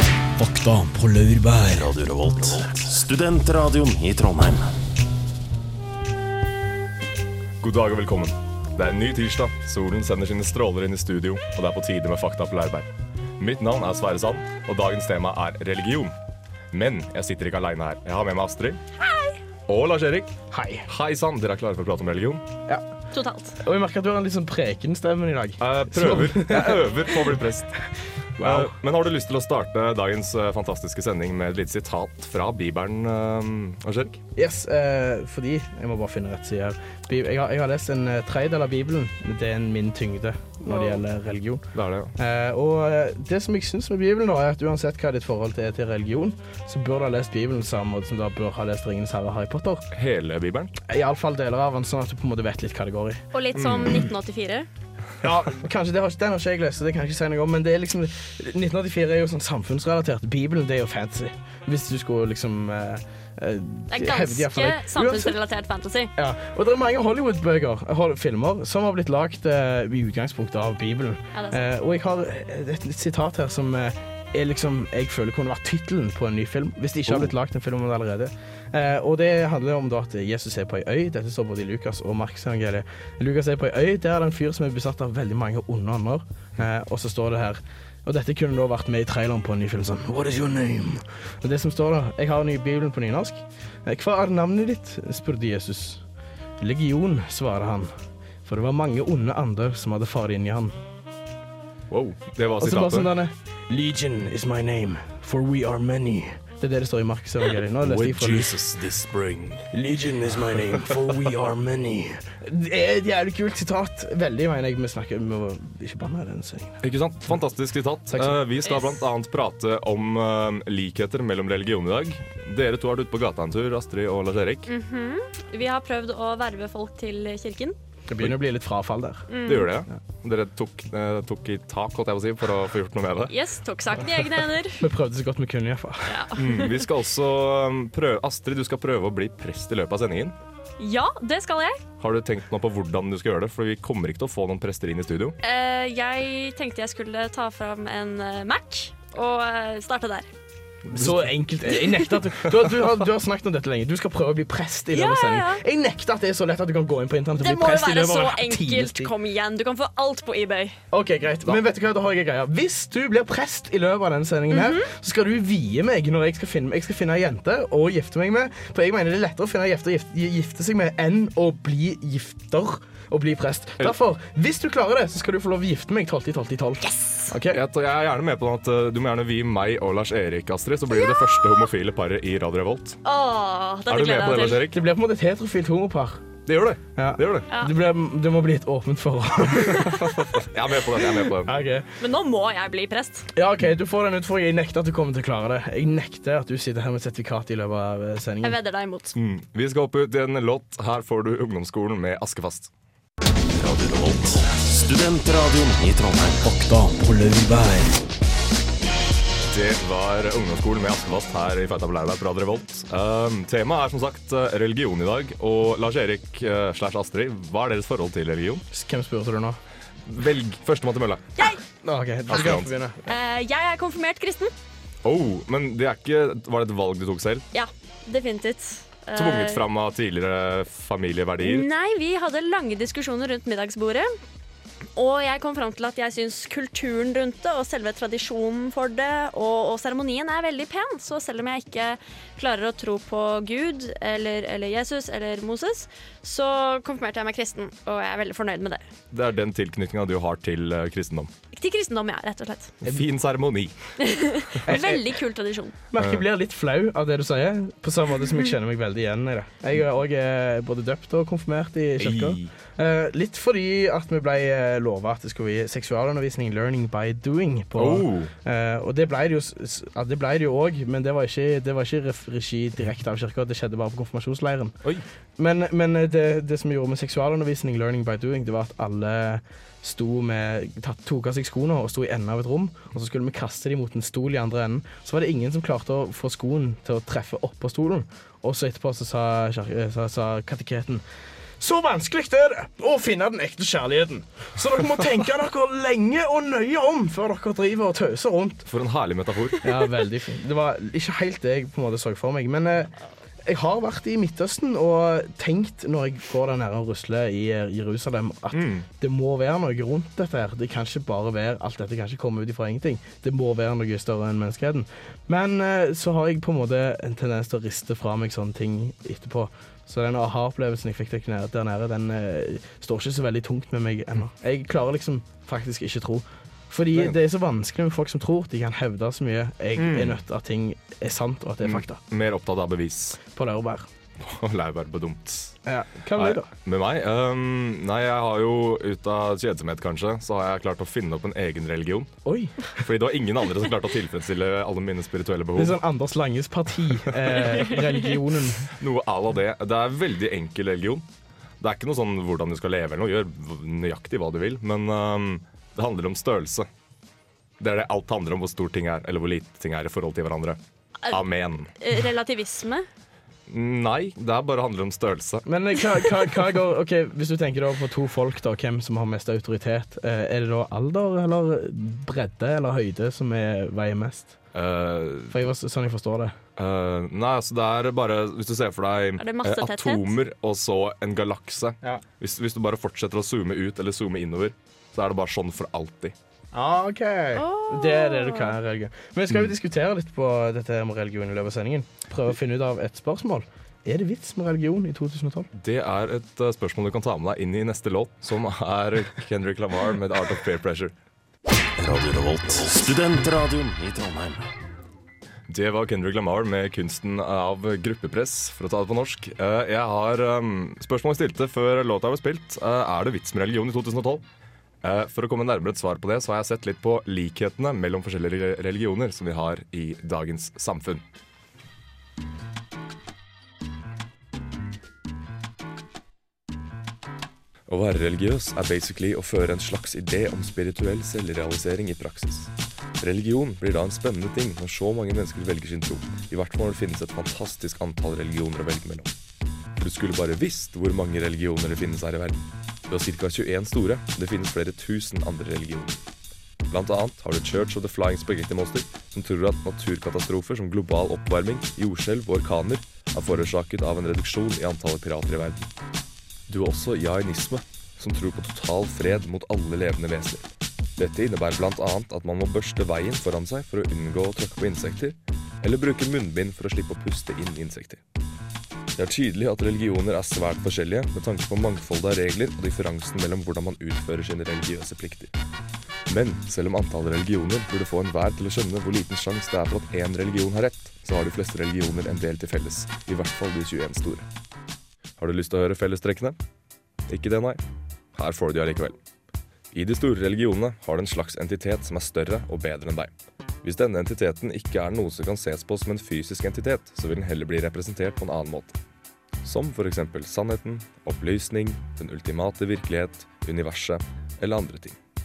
Fakta på laurbær. Radio Revolt. Studentradioen i Trondheim. God dag og velkommen. Det er en ny tirsdag. Solen sender sine stråler inn i studio, og det er på tide med Fakta på Laurbær. Mitt navn er Sverre Sand, og dagens tema er religion. Men jeg sitter ikke aleine her. Jeg har med meg Astrid. Hei! Og Lars-Erik. Hei. Hei sann, dere er klare for å prate om religion? Ja. Totalt. Og jeg merker at du har en litt sånn prekenstemme i dag. Jeg prøver. Jeg øver på å bli prest. Eh, Men har du lyst til å starte dagens eh, fantastiske sending med et lite sitat fra Bibelen, eh, Lars-Erik? Yes, eh, fordi Jeg må bare finne rett side her. Bi- Jeg har, jeg har lest en eh, tredjedel av Bibelen. Det er en min tyngde når det Wow. gjelder religion. Det er det, ja. Eh, og eh, det som jeg syns med Bibelen, da, er at uansett hva ditt forhold til er til religion, så bør du ha lest Bibelen på samme måte som du bør ha lest Ringenes herre og Harry Potter. Hele Bibelen? Iallfall deler av den, sånn at du på en måte vet litt hva det går i. Og litt som Mm. 1984. Ja, kanskje det har, Den har ikke jeg lest, så det kan jeg ikke si noe om. Men det er liksom, 1984 er jo sånn samfunnsrelatert. Bibelen det er jo fantasy. Hvis du skulle liksom eh, eh, Det er hevde i hvert fall- ganske samfunnsrelatert fantasy. Ja, og det er mange Hollywood-bøker, hol- filmer, som har blitt lagd eh, i utgangspunktet av Bibelen. Ja, det er sant. Eh, og jeg har et, et sitat her som eh, er liksom, jeg føler kunne vært tittelen på en ny film, hvis det ikke har blitt lagd en film om det allerede. Eh, og det handler om da at Jesus er på ei øy. Dette står både i Lukas og Marksevangeliet. Lukas er på ei øy. Der er det en fyr som er besatt av veldig mange onde ånder. Eh, og så står det her og dette kunne da vært med i traileren på en ny film. Sånn, What is your name? Og det som står da, Jeg har en ny Bibelen på nynorsk. Eh, Hva er navnet ditt? spurte Jesus. Legion, svarer han. For det var mange onde ander som hadde faret inn i han. Wow. Det var Og så bare sånn sitatet. denne Legion is my name, for we are many. Det er det det står i Markus evangeliet. Nå leste jeg With fra Lukas. Jesus this spring. Legion is my name, for we are many. Det er et jævlig kult sitat. Veldig, mener jeg. Vi snakker Vi må ikke banne i den sendingen. Ikke sant? Fantastisk sitat. Takk skal du ha. Eh, vi skal blant annet prate om eh, likheter mellom religion i dag. Dere to har vært ute på gata en tur, Astrid og Lars Erik. Vi har prøvd å verve folk til kirken. Det begynner å bli litt frafall der. Mm. Mhm. Det gjør det. Dere tok, eh, tok i tak, holdt jeg på å si, for å få gjort noe med det. Yes, tok saken i egne hender. Vi prøvde så godt vi kunne, iallfall. Mm, vi skal også eh, prøve Astrid, du skal prøve å bli prest i løpet av sendingen. Ja, det skal jeg. Har du tenkt nå på hvordan du skal gjøre det? For vi kommer ikke til å få noen prester inn i studio. Eh, Jeg tenkte jeg skulle ta fram en eh, Mac og eh, starte der. Så enkelt. Jeg nekter at du, du, har- du, har, du har snakket om dette lenge. Du skal prøve å bli prest i løpet av Ja, ja, sendingen. ja. Jeg nekter at det er så lett at du kan gå inn på internett og Det bli må jo prest i være løpet så av en times enkelt. tid. Kom igjen, du kan få alt på eBay. Ok, greit. Men vet du hva, da har jeg en greie. Hvis du blir prest i løpet av denne sendingen, her, så skal du vie meg når jeg skal finne, jeg skal finne ei jente og gifte meg med. For jeg mener det er lettere å finne ei jente å gifte, gifte seg med enn å bli gifter og bli prest. Derfor, hvis du klarer det, så skal du få lov å gifte meg 12.12.12. 12. Yes! Jeg, jeg er gjerne med på at eh, Du må gjerne vie meg og Lars Erik, Astrid, så blir vi det første homofile paret i Radio Revolt. Åh, dette Er du med på gleder det, jeg Lars meg til. Erik? Det blir på en måte et heterofilt homopar. Det gjør det. Ja. Det gjør det. Ja. Det, blir, det må bli et åpent forhold. Jeg er med på det. Jeg er med på det. Ok. Men nå må jeg bli prest. Ja, ok, Du får den ut, for jeg nekter at du kommer til å klare det. Jeg nekter at du sitter her med et sertifikat i løpet av eh, Jeg sendingen. vedder deg imot. Mm. Vi skal hoppe ut i en låt. Her får du Ungdomsskolen med Askefast. Radio Revolt. Studentradioen i Trondheim. Fakta på laurbær. Det var Ungdomsskolen med Askefast her i Feita på Leirberg på Radio Revolt. Um, temaet er som sagt eh, religion i dag. Og Lars Erik eh, slash Astrid, hva er deres forhold til religion? Hvem spurte du nå? Velg førstemann til mølla. Nå, Ok, du skal få begynne. Eh, Jeg er konfirmert kristen. Oh, men det er ikke Var det et valg du tok selv? Ja, definitivt. Eh, Tvunget fram av tidligere familieverdier? Nei, vi hadde lange diskusjoner rundt middagsbordet. Og jeg kom fram til at jeg syns kulturen rundt det, og selve tradisjonen for det, og, og seremonien er veldig pen. Så selv om jeg ikke klarer å tro på Gud eller, eller Jesus eller Moses, så konfirmerte jeg meg kristen, og jeg er veldig fornøyd med det. Det er den tilknytninga du har til eh, kristendom. Til kristendom, ja, rett og slett. Fin seremoni. Veldig kul tradisjon. Merker jeg blir litt flau av det du sier, på samme måte som jeg kjenner meg veldig igjen i det. eh, Jeg er òg både døpt og konfirmert i kirka. I- Eh, Litt fordi at vi ble eh, lova at det skulle bli seksualundervisning, 'learning by doing', på Oh. Eh, og det ble det jo s- s- ja, det ble det jo òg, men det var ikke, det var ikke ref- regi direkte av kirka. Det skjedde bare på konfirmasjonsleiren. Oi. Men, men eh, det, det som vi gjorde med seksualundervisning, learning by doing, det var at alle sto med, tatt, tok av seg skoene og sto i enden av et rom, og så skulle vi kaste dem mot en stol i andre enden. Så var det ingen som klarte å få skoen til å treffe oppå stolen. Og så etterpå så sa, kjer- eh, sa, sa kateketen så vanskelig er det å finne den ekte kjærligheten. Så dere må tenke dere lenge og nøye om før dere driver og tøser rundt. For en herlig metafor. Ja, veldig fint. Det var ikke helt det jeg på en måte så for meg, men eh, jeg har vært i Midtøsten og tenkt når jeg går der nede og rusler i eh, Jerusalem, at det må være noe rundt dette her. Det kan ikke bare være alt dette kan ikke komme ut ifra ingenting. Det må være noe større enn menneskeheten. Men eh, så har jeg på en måte en tendens til å riste fra meg sånne ting etterpå. Så den aha-opplevelsen jeg fikk der nede, der nede den eh, står ikke så veldig tungt med meg ennå. Jeg klarer liksom faktisk ikke tro. Fordi Nei. det er så vanskelig med folk som tror. De kan hevde så mye. Jeg er nødt til at ting er sant, og at det er fakta. Mer opptatt av bevis. På laurbær. Laurbær på dumt. Ja. Hva med deg, da? Nei, Med meg? Øhm, nei, jeg har jo ut av kjedsomhet, kanskje, så har jeg klart å finne opp en egen religion. Oi. Fordi det var ingen andre som klarte å tilfredsstille alle mine spirituelle Det er behov. sånn Anders Langes parti, eh, religionen. Noe à la det. Det er veldig enkel religion. Det er ikke noe sånn hvordan du skal leve eller noe. Gjør v- nøyaktig hva du vil, men øhm, det handler om størrelse. Det er det alt handler om, hvor stort ting er, eller hvor lite ting er i forhold til hverandre. Amen. Eh, Relativisme. Nei, det er bare handler om størrelse. Men eh, hva, hva, hva går Ok, Hvis du tenker da på to folk, da, hvem som har mest autoritet, eh, er det da alder eller bredde eller høyde som er, veier mest? Øh, For jeg, var s- sånn jeg forstår det. Eh, nei, altså det er bare Hvis du ser for deg Er det eh, massetetthet? atomer og så en galakse Ja. hvis, hvis du bare fortsetter å zoome ut eller zoome innover, så er det bare sånn for alltid. Ah, OK. Det er det du kan religion. Men skal vi diskutere litt på dette her med religion i løpet av sendingen? Prøve å finne ut av et spørsmål. Er det vits med religion i 2012? Det er et eh, spørsmål du kan ta med deg inn i neste låt, som er Kendrick Lamar med 'Art of Peer Pressure'. Radio Revolt. Studentradioen i Trondheim. Det var Kendrick Lamar med 'Kunsten av gruppepress', for å ta det på norsk. Eh, jeg har um, spørsmål jeg stilte før låta ble spilt. Eh, er det vits med religion i 2012? Eh, for å komme nærmere et svar på det, så har jeg sett litt på likhetene mellom forskjellige religioner som vi har i dagens samfunn. Å være religiøs er basically å føre en slags idé om spirituell selvrealisering i praksis. Religion blir da en spennende ting når så mange mennesker velger sin tro, i hvert fall når det finnes et fantastisk antall religioner å velge mellom. For du skulle bare visst hvor mange religioner det finnes her i verden. Du har ca. 21 store, og det finnes flere tusen andre religioner. Blant annet har du Church of the Flying Spaghetti Monster, som tror at naturkatastrofer som global oppvarming, jordskjelv og orkaner er forårsaket av en reduksjon i antallet pirater i verden. Du har også jainisme, som tror på total fred mot alle levende vesener. Dette innebærer bl.a. at man må børste veien foran seg for å unngå å tråkke på insekter, eller bruke munnbind for å slippe å puste inn insekter. Det er tydelig at religioner er svært forskjellige med tanke på mangfoldet av regler og differansen mellom hvordan man utfører sine religiøse plikter. Men selv om antallet religioner burde få enhver til å skjønne hvor liten sjanse det er for at én religion har rett, så har de fleste religioner en del til felles, i hvert fall de 21 store. Har du lyst til å høre fellestrekkene? Ikke det, nei. Her får du de allikevel. I de store religionene har du en slags entitet som er større og bedre enn deg. Hvis denne entiteten ikke er noe som kan ses på som en fysisk entitet, så vil den heller bli representert på en annen måte. Som f.eks. sannheten, opplysning, den ultimate virkelighet, universet eller andre ting.